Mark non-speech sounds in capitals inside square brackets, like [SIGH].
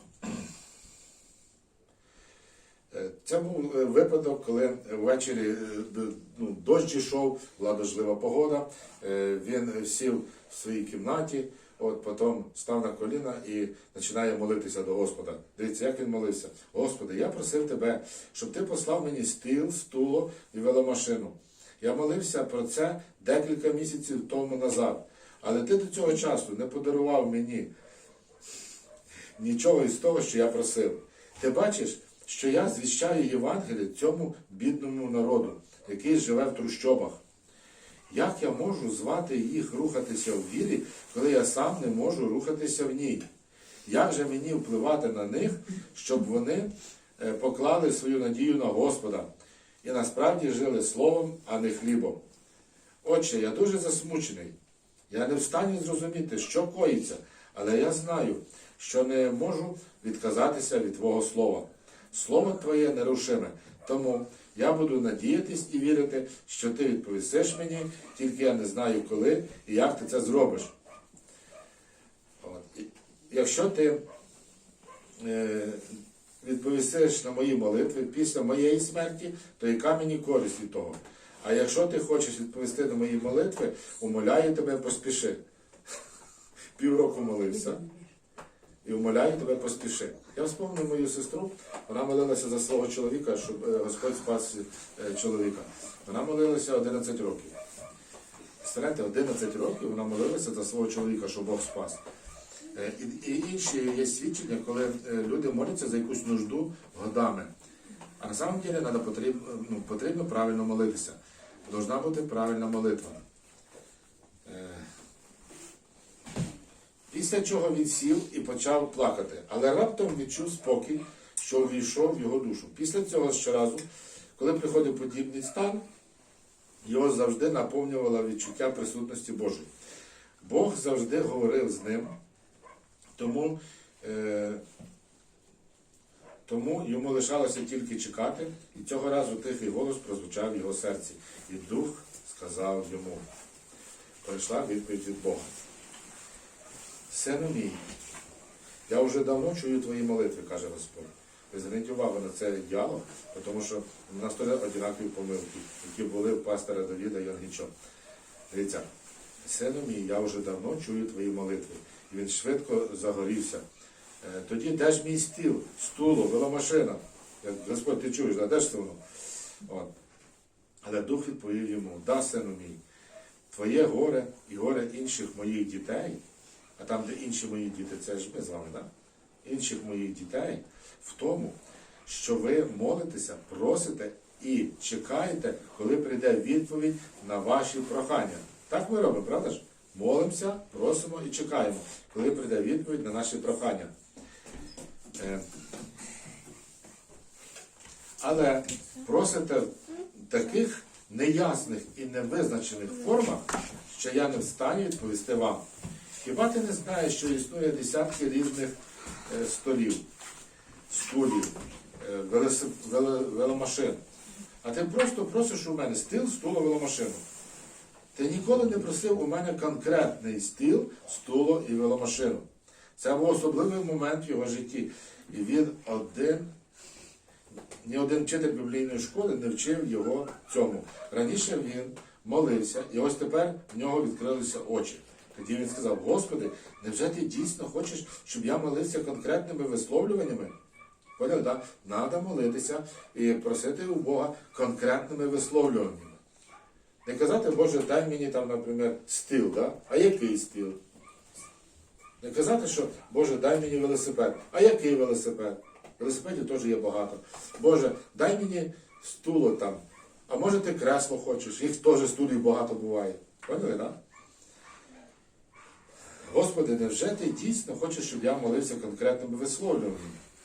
Е, Це був е, випадок, коли ввечері е, ну, дощ йшов, була дождлива погода. Він сів в своїй кімнаті, от потім став на коліна і починає молитися до Господа. Дивіться, як він молився. Господи, я просив тебе, щоб ти послав мені стіл, стуло і веломашину. Я молився про це декілька місяців тому назад. Але ти до цього часу не подарував мені нічого із того, що я просив. Ти бачиш, що я звіщаю Євангеліє цьому бідному народу, який живе в трущобах. Як я можу звати їх рухатися в вірі, коли я сам не можу рухатися в ній? Як же мені впливати на них, щоб вони е, поклали свою надію на Господа і насправді жили словом, а не хлібом? Отче, я дуже засмучений. Я не в стані зрозуміти, що коїться, але я знаю, що не можу відказатися від Твого Слова. Слово Твоє нерушиме, тому я буду надіятись і вірити, що Ти відповісиш мені, тільки я не знаю коли і як ти це зробиш. От. Якщо ти е, відповісиш на мої молитви після моєї смерті, то яка мені користь від того? А якщо ти хочеш відповісти на мої молитви, умоляю тебе, поспіши. [LAUGHS] Півроку молився. І умоляю тебе, поспіши. Я вспомнив мою сестру, вона молилася за свого чоловіка, щоб е, Господь спас е, чоловіка. Вона молилася 11 років. Представляєте, 11 років вона молилася за свого чоловіка, щоб Бог спас. Е, І, інші є свідчення, коли люди моляться за якусь нужду годами. А на самом деле потрібно, ну, потрібно правильно молитися. Должна бути правильна молитва. Після чого він сів і почав плакати, але раптом відчув спокій, що увійшов в його душу. Після цього щоразу, коли приходив подібний стан, його завжди наповнювало відчуття присутності Божої. Бог завжди говорив з ним, тому, е, тому йому лишалося тільки чекати, і цього разу тихий голос прозвучав в його серці. І дух сказав йому. Прийшла відповідь від Бога. Сину мій, я вже давно чую твої молитви, каже Господь. Ви зверніть увагу на цей діалог, тому що в нас теж однакові помилки, які були в пастора Давіда і Ангічо. Дивіться, сину мій, я вже давно чую твої молитви. І він швидко загорівся. Е, Тоді де ж мій стіл, стуло, веломашина. Як Господь, ти чуєш, де ж це воно? От. Але дух відповів йому: да, сину мій, твоє горе і горе інших моїх дітей, а там, де інші мої діти, це ж ми з вами, да? інших моїх дітей, в тому, що ви молитеся, просите і чекаєте, коли прийде відповідь на ваші прохання. Так ми робимо, правда ж? Молимося, просимо і чекаємо, коли прийде відповідь на наші прохання. Е, Але просите в таких неясних і невизначених формах, що я не в стані відповісти вам. Хіба ти не знаєш, що існує десятки різних е, столів, стулів, е, веломашин. А ти просто просиш у мене стіл, стуло, веломашину. Ти ніколи не просив у мене конкретний стіл, стуло і веломашину. Це був особливий момент в його житті. І він один, ні один вчитель біблійної школи не вчив його цьому. Раніше він молився, і ось тепер в нього відкрилися очі. Тоді він сказав: Господи, невже ти дійсно хочеш, щоб я молився конкретними висловлюваннями? Поняли, так? Надо молитися і просити у Бога конкретними висловлюваннями. Не казати, Боже, дай мені там, наприклад, стіл, да? а який стіл? Не казати, що Боже, дай мені велосипед. А який велосипед? Велосипедів теж є багато. Боже, дай мені стуло там. А може ти кресло хочеш? Їх теж стулів багато буває. Поняли, так? Господи, невже ти дійсно хочеш, щоб я молився конкретними висловлюваннями?